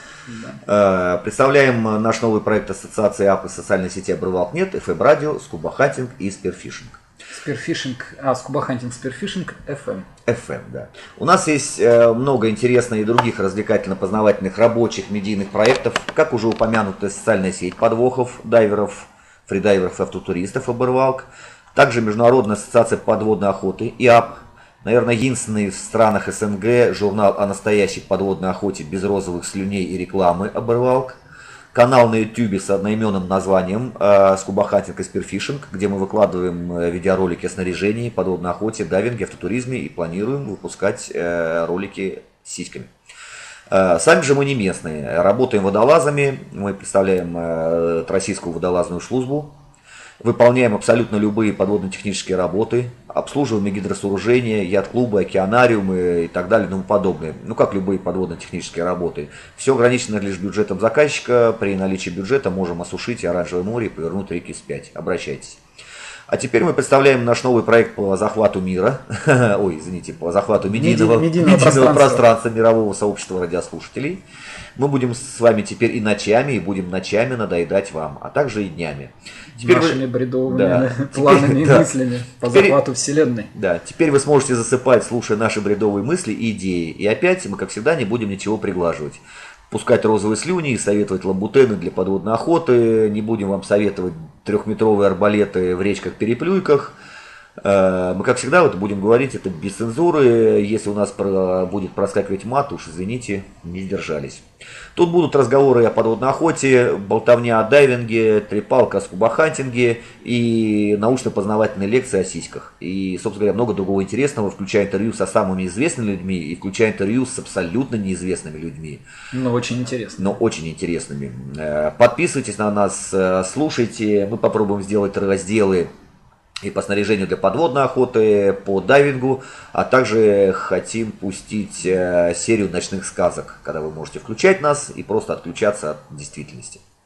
Э, Представляем наш новый проект Ассоциации АП и социальной сети Обрывалк.нет, FM радио Скубахантинг и Спирфишинг. Спирфишинг, а, скубахантинг, спирфишинг, FM. FM, да. У нас есть э, много интересных и других развлекательно-познавательных рабочих медийных проектов, как уже упомянутая социальная сеть подвохов, дайверов, фридайверов и автотуристов «Оборвалк», также Международная ассоциация подводной охоты ИАП, наверное, единственный в странах СНГ журнал о настоящей подводной охоте без розовых слюней и рекламы «Оборвалк», канал на YouTube с одноименным названием э, Скубахантинг и Спирфишинг, где мы выкладываем э, видеоролики о снаряжении, подводной охоте, дайвинге, автотуризме и планируем выпускать э, ролики с сиськами. Сами же мы не местные, работаем водолазами, мы представляем Российскую водолазную службу, выполняем абсолютно любые подводно-технические работы, обслуживаем гидросооружения, яхт-клубы, океанариумы и так далее и тому подобное. Ну, как любые подводно-технические работы. Все ограничено лишь бюджетом заказчика. При наличии бюджета можем осушить и оранжевое море и повернуть реки вспять. Обращайтесь. А теперь мы представляем наш новый проект по захвату мира. Ой, извините, по захвату медийного, Меди- медийного медийного пространства. пространства мирового сообщества радиослушателей. Мы будем с вами теперь и ночами, и будем ночами надоедать вам, а также и днями. Теперь вы- Нашими бредовыми Да. планами и Да. мыслями по Теперь- захвату Вселенной. Да, теперь вы сможете засыпать, слушая наши бредовые мысли и идеи. И опять мы, как всегда, не будем ничего приглаживать. Пускать розовые слюни и советовать ламбутены для подводной охоты. Не будем вам советовать трехметровые арбалеты в речках-переплюйках. Э, Мы, как всегда, вот будем говорить это без цензуры. Если у нас про- будет проскакивать мат, уж извините, не сдержались. Тут будут разговоры о подводной охоте, болтовня о дайвинге, трепалка о скубахантинге и научно-познавательные лекции о сиськах. И, собственно говоря, много другого интересного, включая интервью со самыми известными людьми и включая интервью с абсолютно неизвестными людьми Ну, очень интересно. но очень интересными. Э, Подписывайтесь на нас, э, слушайте. Мы попробуем сделать разделы и по снаряжению для подводной охоты, по дайвингу, а также хотим пустить э, серию ночных сказок, когда вы можете включать нас и просто отключаться от действительности.